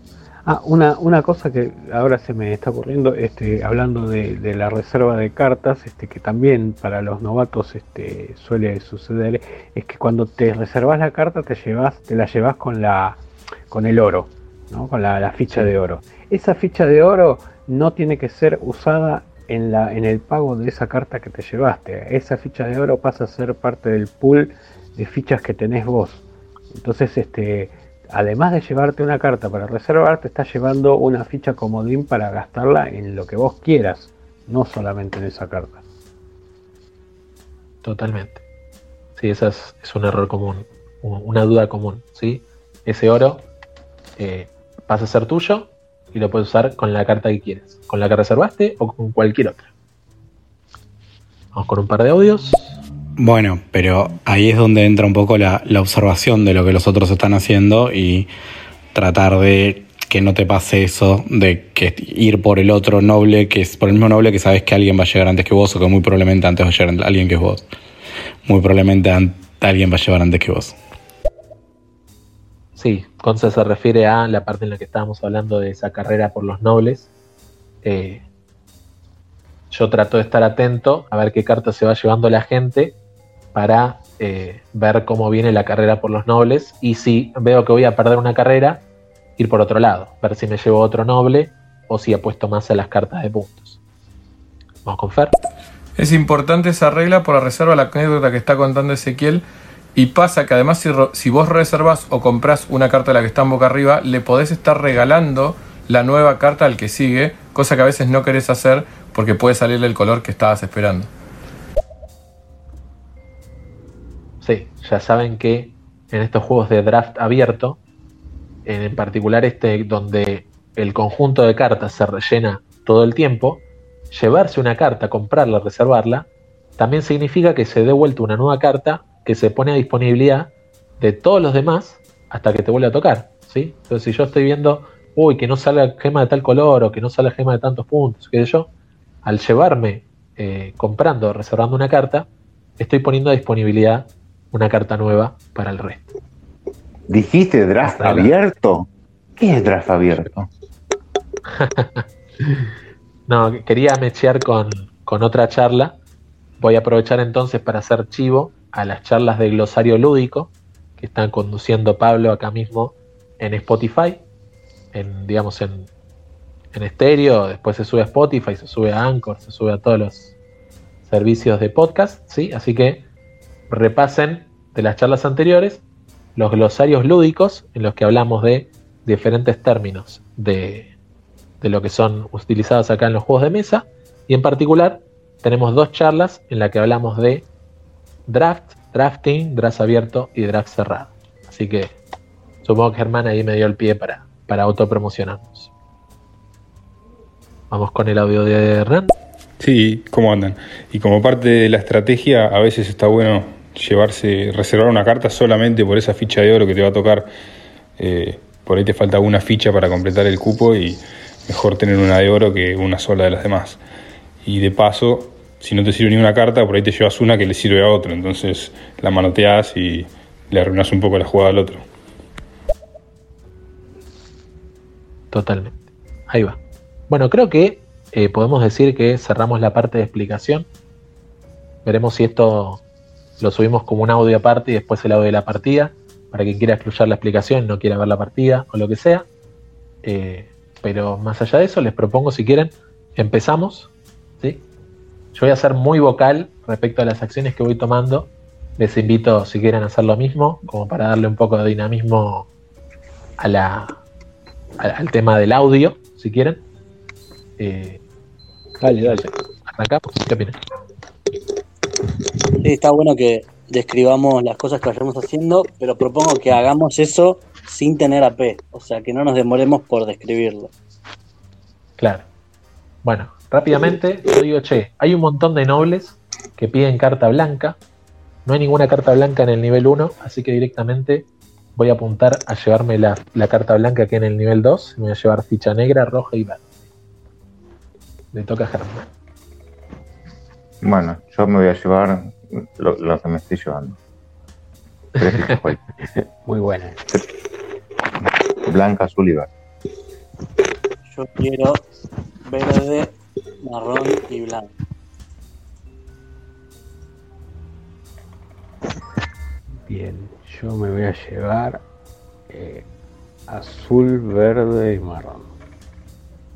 Ah, una, una cosa que ahora se me está ocurriendo, este, hablando de, la reserva de cartas, este, que también para los novatos este, suele suceder, es que cuando te reservas la carta te llevas, te la llevas con la con el oro, ¿no? con la, ficha de oro. Esa ficha de oro no tiene que ser usada en, la, en el pago de esa carta que te llevaste. Esa ficha de oro pasa a ser parte del pool de fichas que tenés vos. Entonces, este, además de llevarte una carta para reservar, te estás llevando una ficha comodín para gastarla en lo que vos quieras, no solamente en esa carta. Totalmente. Sí, ese es, un error común, una duda común. ¿sí? Ese oro eh, pasa a ser tuyo y lo puedes usar con la carta que quieres, con la que reservaste o con cualquier otra. Vamos con un par de audios. Bueno, pero ahí es donde entra un poco la, observación de lo que los otros están haciendo y tratar de que no te pase eso de que ir por el otro noble, que es por el mismo noble que sabes que alguien va a llegar antes que vos o que muy probablemente antes va a llegar alguien que es vos. Muy probablemente alguien va a llegar antes que vos. Sí, Conce se refiere a la parte en la que estábamos hablando de esa carrera por los nobles. Eh, yo trato de estar atento a ver qué carta se va llevando la gente para eh, ver cómo viene la carrera por los nobles y si veo que voy a perder una carrera, ir por otro lado, ver si me llevo otro noble o si apuesto más a las cartas de puntos. Vamos con Fer. Es importante esa regla por la reserva, la anécdota que está contando Ezequiel. Y pasa que además si, vos reservas o compras una carta de la que está en boca arriba, le podés estar regalando la nueva carta al que sigue, cosa que a veces no querés hacer porque puede salirle el color que estabas esperando. Sí, ya saben que en estos juegos de draft abierto, en particular este donde el conjunto de cartas se rellena todo el tiempo, llevarse una carta, comprarla, reservarla, también significa que se dé vuelta una nueva carta que se pone a disponibilidad de todos los demás hasta que te vuelva a tocar. ¿sí? Entonces, si yo estoy viendo, uy, que no sale gema de tal color o que no sale gema de tantos puntos, qué sé yo, al llevarme eh, comprando reservando una carta, estoy poniendo a disponibilidad una carta nueva para el resto. ¿Dijiste draft abierto? ¿Qué es draft abierto? no, quería mechear con, con otra charla. Voy a aprovechar entonces para hacer chivo a las charlas de glosario lúdico que están conduciendo Pablo acá mismo en Spotify, en digamos en, en estéreo, después se sube a Spotify, se sube a Anchor, se sube a todos los servicios de podcast, ¿sí? Así que repasen de las charlas anteriores los glosarios lúdicos en los que hablamos de diferentes términos de, de lo que son utilizados acá en los juegos de mesa y en particular tenemos dos charlas en las que hablamos de draft, drafting, draft abierto y draft cerrado. Así que supongo que Germán ahí me dio el pie para, para autopromocionarnos. Vamos con el audio de Hernán. Sí, ¿cómo andan? Y como parte de la estrategia, a veces está bueno llevarse, reservar una carta solamente por esa ficha de oro que te va a tocar. Eh, por ahí te falta una ficha para completar el cupo y mejor tener una de oro que una sola de las demás. Y de paso, si no te sirve ni una carta, por ahí te llevas una que le sirve a otro. Entonces la manoteas y le arruinas un poco la jugada al otro. Totalmente. Ahí va. Bueno, creo que eh, podemos decir que cerramos la parte de explicación. Veremos si esto lo subimos como un audio aparte y después el audio de la partida, para quien quiera escuchar la explicación, no quiera ver la partida o lo que sea. Eh, pero más allá de eso, les propongo, si quieren, empezamos. ¿sí? Yo voy a ser muy vocal respecto a las acciones que voy tomando. Les invito, si quieren, hacer lo mismo, como para darle un poco de dinamismo a la, al tema del audio, si quieren. Eh, dale, dale. Arrancamos, ¿qué opinan? Sí, está bueno que describamos las cosas que vayamos haciendo, pero propongo que hagamos eso sin tener AP, o sea, que no nos demoremos por describirlo. Claro. Bueno, rápidamente yo digo, che, hay un montón de nobles que piden carta blanca. No hay ninguna carta blanca en el nivel 1, así que directamente voy a apuntar a llevarme la, carta blanca que en el nivel 2. Me voy a llevar ficha negra, roja y verde. Le toca a Germán. Bueno, yo me voy a llevar lo, que me estoy llevando. Muy buena. Blanca, azul y verde. Yo quiero verde, marrón y blanco. Bien, yo me voy a llevar eh, azul, verde y marrón.